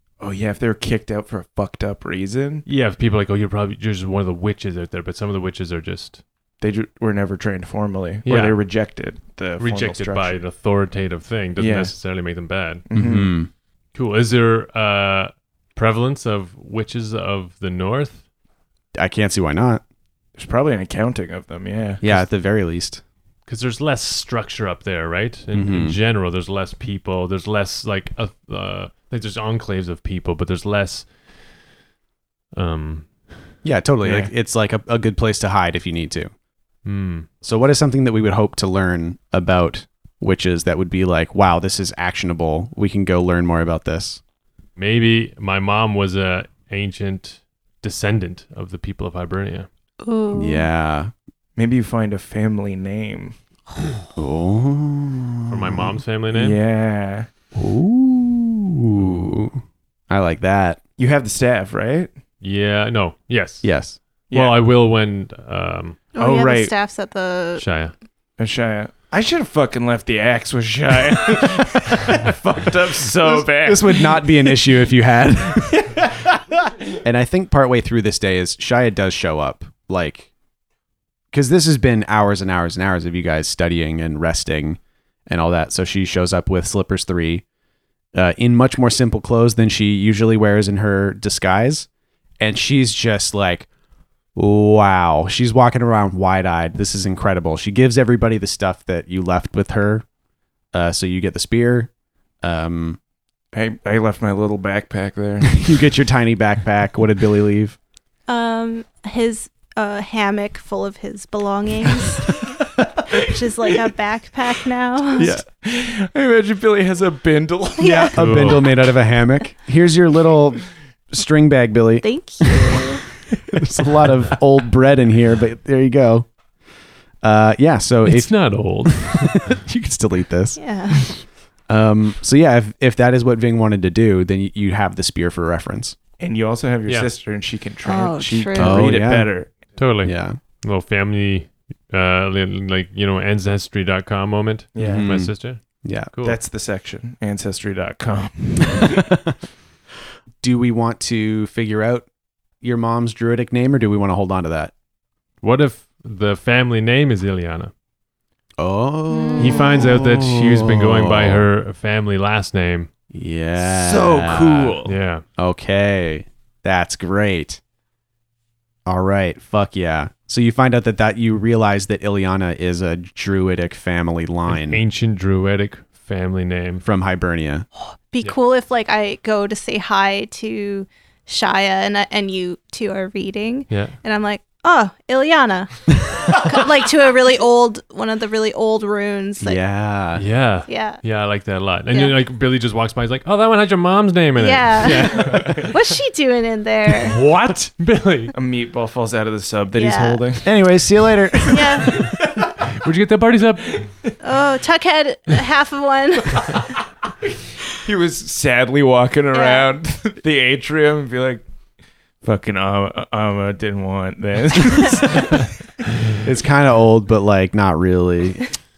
Oh yeah, if they're kicked out for a fucked up reason, Yeah, if people are like, oh, you're probably you're just one of the witches out there, but some of the witches are just they ju- were never trained formally, or Yeah. they rejected the formal rejected by structure. an authoritative thing. Doesn't Yeah. necessarily make them bad. Mhm. Mhm. Cool. Is there uh prevalence of witches of the north? I can't see why not. There's probably an accounting of them. Yeah. Yeah, at the very least. because there's less structure up there, right? In, in Mm-hmm. Mhm. general, there's less people. There's less like uh, uh, like there's enclaves of people, but there's less. Um. Yeah, totally. Yeah. Like it's like a, a good place to hide if you need to. hmm. So, what is something that we would hope to learn about witches that would be like, wow, this is actionable? We can go learn more about this. Maybe my mom was a ancient descendant of the people of Hibernia. Ooh. Yeah. Maybe you find a family name. Oh. From my mom's family name. Mm-hmm. Yeah. Ooh. I like that. You have the staff, right? Yeah. No. Yes. Yes. Well, I will when um Oh, Oh, yeah, right. The staff's at the. Shia. And Shia. I should have fucking left the axe with Shia. I fucked up so bad. This would not be an issue if you had. and I think partway through this day is Shia does show up. Like, because this has been hours and hours and hours of you guys studying and resting and all that. So she shows up with Slippers 3 uh, in much more simple clothes than she usually wears in her disguise. And she's just like, wow. She's walking around wide eyed. This is incredible. She gives everybody the stuff that you left with her. Uh, so you get the spear. Um, I, I left my little backpack there. you get your tiny backpack. What did Billy leave? Um, his uh, hammock full of his belongings, which is like a backpack now. yeah. I imagine Billy has a bindle. Yeah, a Cool. bindle made out of a hammock. Here's your little string bag, Billy. Thank you. There's a lot of old bread in here, but there you go. Uh, yeah, so It's if not old. you can still eat this. yeah. Um, so yeah, if, if that is what Ving wanted to do, then you, you have the spear for reference. And you also have your Yeah. sister, and she can try. Oh, she true. can Oh, read it yeah. better. totally. Yeah. Little family, uh, li- like you know, ancestry.com moment. Yeah. My Mm. sister. Yeah. Cool. That's the section, ancestry.com. do we want to figure out your mom's druidic name or do we want to hold on to that? What if the family name is Ileana? Oh. Oh. He finds out that she's been going by her family last name, Yeah. so cool. Yeah. Okay. That's great. All right. Fuck yeah. So you find out that that you realize that Ileana is a druidic family An line ancient druidic family name. from Hibernia. Be cool if like I go to say hi to Shia and I, and you two are reading, Yeah. and I'm like, oh, Ileana, Co- like to a really old one of the really old runes. Like, yeah. Yeah. yeah. Yeah, I like that a lot. And Yeah. then like Billy just walks by, he's like, "Oh, that one had your mom's name in it." Yeah. What's she doing in there? What, Billy? A meatball falls out of the sub that he's Yeah. holding. Anyway, see you later. yeah. Would you get that parties up? Oh, Tuck had half of one. He was sadly walking around the atrium and be like, fucking Ama, Ama didn't want this. it's kind of old, but like not really.